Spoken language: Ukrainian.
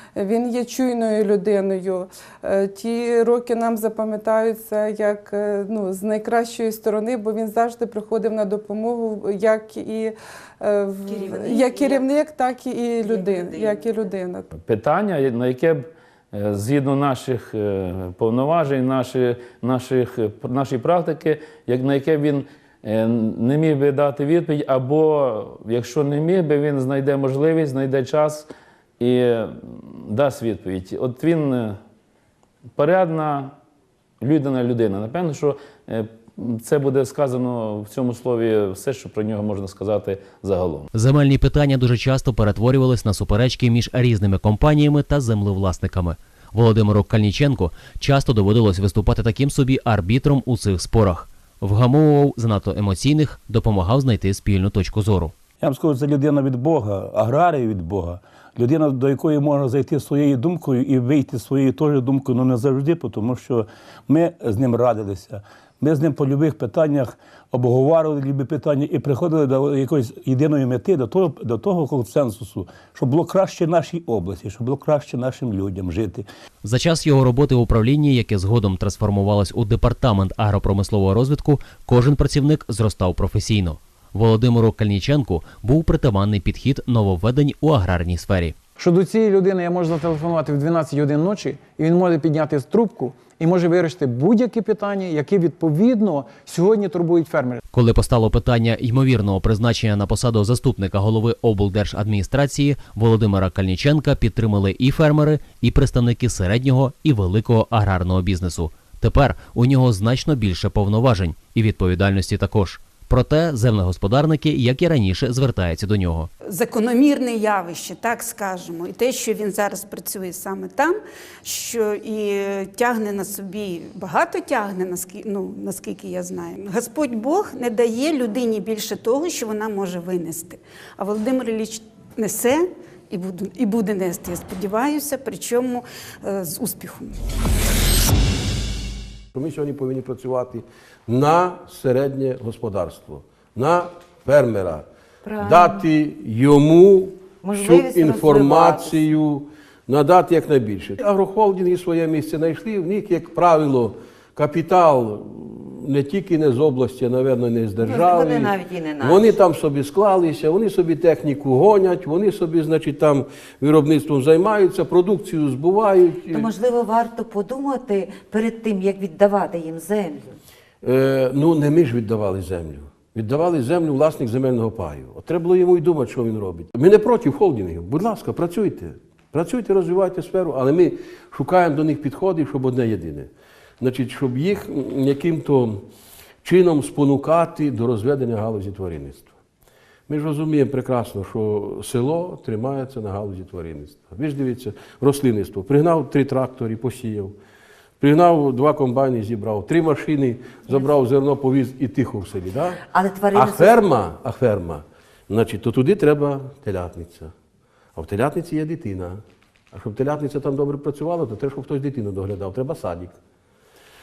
Він є чуйною людиною. Е, Ті роки нам запам'ятаються як е, ну, з найкращої сторони, бо він завжди приходив на допомогу, як і е, в- Керівник, як керівник, так і людина. людина. Як і людина. питання, на яке б згідно наших повноважень, наші, наших, нашої практики, як на яке він не міг би дати відповідь, або якщо не міг би, він знайде можливість, знайде час і дасть відповідь. От він е, порядна людина, людина. Напевно, що е, це буде сказано в цьому слові все, що про нього можна сказати загалом. Земельні питання дуже часто перетворювались на суперечки між різними компаніями та землевласниками. Володимиру Кальніченку часто доводилось виступати таким собі арбітром у цих спорах. Вгамовував занадто емоційних, допомагав знайти спільну точку зору. Я вам скажу, це людина від Бога, аграрій від Бога. Людина, до якої можна зайти своєю думкою і вийти своєю теж думкою, але не завжди, тому що ми з ним радилися. Ми з ним по любих питаннях обговорювали любі питання і приходили до якоїсь єдиної мети, до того, до того консенсусу, щоб було краще нашій області, щоб було краще нашим людям жити. За час його роботи в управлінні, яке згодом трансформувалось у департамент агропромислового розвитку, кожен працівник зростав професійно. Володимиру Кальніченку був притаманний підхід нововведень у аграрній сфері. що до цієї людини я можу зателефонувати в 12 годин ночі, і він може підняти трубку і може вирішити будь-які питання, які відповідно сьогодні турбують фермерів. Коли постало питання ймовірного призначення на посаду заступника голови облдержадміністрації, Володимира Кальніченка підтримали і фермери, і представники середнього і великого аграрного бізнесу. Тепер у нього значно більше повноважень і відповідальності також. Проте землегосподарники, як і раніше, звертаються до нього. закономірне явище, так скажемо, і те, що він зараз працює саме там, що і тягне на собі багато тягне, наскільки, ну, наскільки я знаю. Господь Бог не дає людині більше того, що вона може винести. А Володимир Ілліч несе і буде, і буде нести, я сподіваюся, причому е, з успіхом. Ми сьогодні повинні працювати на середнє господарство, на фермера, Правильно. дати йому Можливість всю інформацію, надати якнайбільше. Агрохолдинги своє місце знайшли, в них, як правило, капітал не тільки не з області, а, напевно, не з держави. вони навіть і не наші. Вони там собі склалися, вони собі техніку гонять, вони собі, значить, там виробництвом займаються, продукцію збувають. То можливо варто подумати перед тим, як віддавати їм землю. Е, ну, не ми ж віддавали землю. Віддавали землю власник земельного паю. От треба було йому й думати, що він робить. Ми не проти холдингів. Будь ласка, працюйте. Працюйте, розвивайте сферу, але ми шукаємо до них підходів, щоб одне єдине. Значить, щоб їх яким-то чином спонукати до розведення галузі тваринництва. Ми ж розуміємо прекрасно, що село тримається на галузі тваринництва. Ви ж дивіться, рослинництво. Пригнав три трактори, посіяв. Пригнав два комбайни, зібрав, три машини, забрав зерно, повіз і тихо в селі. Да? Але А ферма, а ферма, значить, то туди треба телятниця. А в телятниці є дитина. А щоб телятниця там добре працювала, то треба, щоб хтось дитину доглядав, треба садик.